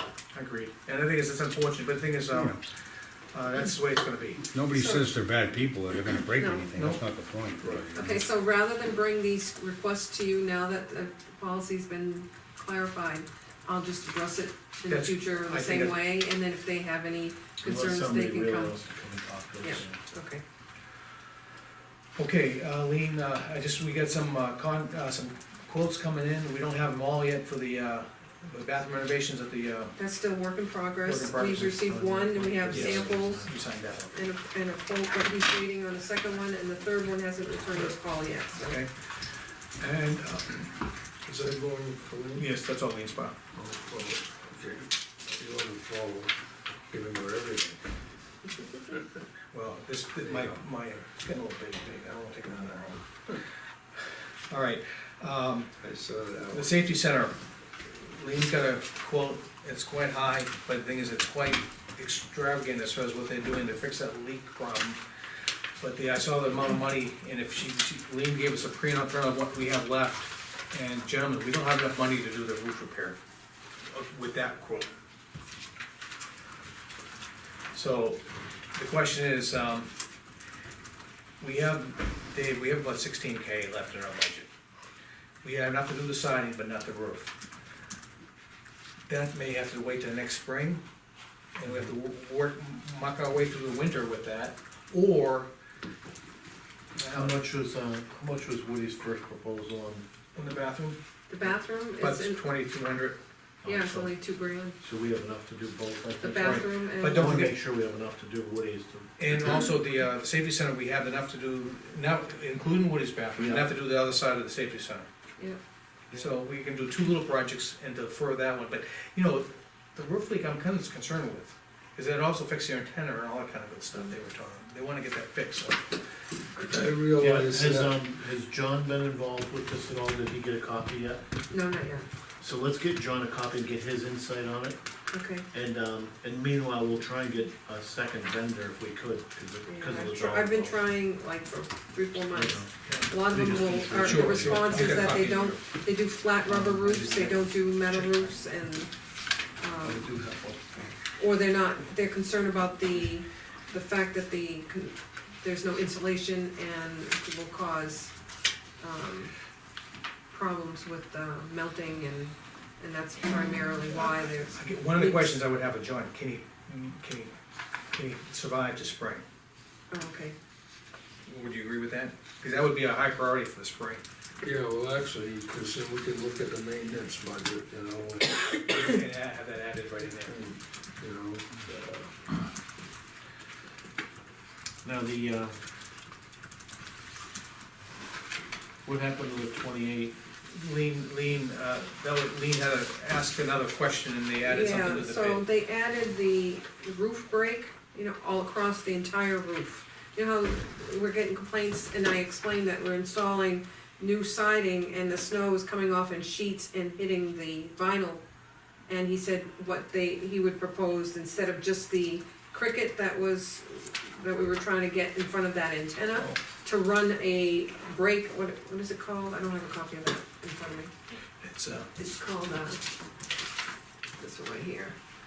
Agreed, and the thing is, it's unfortunate, but the thing is, um, uh, that's the way it's gonna be. Nobody So- says they're bad people or they're gonna break No. anything, that's not the point. Right. Okay, so rather than bring these requests to you now that the policy's been clarified, I'll just address it in the That's- future I the think same that's- way, and then if they have any Unless concerns, somebody they can really come. wants to come and talk to us, Yeah. you know. Okay, Okay, uh, Lean, uh, I just, we got some, uh, con, uh, some quotes coming in, we don't have them all yet for the, uh, the bathroom renovations at the, uh, that's still work in Work in progress. progress. Uh, We've received one, and we have Yes. samples you signed that one, and a, and a quote, but he's waiting on the second one, and the third one hasn't returned his call yet, so. okay? And, uh, Is that going for them? yes, that's all Lean's part. Oh, well, okay. You want to follow, give him her everything. Well, this, th- my, my, it's getting a little big, big, I don't wanna take another hour. All right, um, I saw that the one. safety center, Lean's got a quote, it's quite high, but the thing is, it's quite extravagant as far as what they're doing to fix that leak problem. But the, I saw the amount of money, and if she, she, Lean gave us a pre and upfront of what we have left, and gentlemen, we don't have enough money to do the roof repair uh, with that quote. So, the question is, um, we have, Dave, we have about sixteen K left in our budget. We have enough to do the siding, but not the roof. That may have to wait till next spring, and we have to wo- work, muck our way through the winter with that, or. How much was, uh, how much was Woody's first proposal on, In the bathroom, The bathroom but is in, twenty-two hundred, yeah, it's only two grand, so we have enough to do both, I think? the bathroom and. But I don't- wanna make sure we have enough to do Woody's to. and also the, uh, safety center, we have enough to do, now, including Woody's bathroom, enough to do the other side of the safety center. Yeah, So we can do two little projects and defer that one, but, you know, the roof leak I'm kind of concerned with, is that it also affects your antenna and all that kind of good stuff they were talking, they wanna get that fixed, so. I Yeah, realize has, that. um, has John been involved with this at all, did he get a copy yet? no, not yet, So let's get John a copy and get his insight on it, okay. and, um, and meanwhile, we'll try and get a second vendor if we could, cause of, cause Yeah, of the I've dollar. tr- I've been bill. trying like for three, four You months. know. A lot of They them just need will, to- are, Sure, the sure. response I'll is get a that copy they of don't, your- they do flat rubber roofs, they don't do metal roofs and, I um, do have one. or they're not, they're concerned about the, the fact that the, con- there's no insulation and it will cause, um, problems with, uh, melting and, and that's primarily why there's, I get- One of the questions I would have of John, can he, can he, can he survive to spring? oh, okay. Would you agree with that? Because that would be a high priority for the spring. Yeah, well, actually, because then we can look at the maintenance budget, you know, and, And a- have that added right in there. you know, uh, Now, the, uh, what happened to the twenty-eight? Lean, Lean, uh, that was- Lean had to ask another question and they added something to Yeah, so the they added the roof break, you know, all across the entire roof. You know how we're getting complaints, and I explained that we're installing new siding and the snow is coming off in sheets and hitting the vinyl. And he said what they, he would propose, instead of just the cricket that was, that we were trying to get in front of that antenna, Oh. to run a break, what, what is it called? I don't have a copy of that in front of me. bid. It's, uh, It's called, uh, this one right here.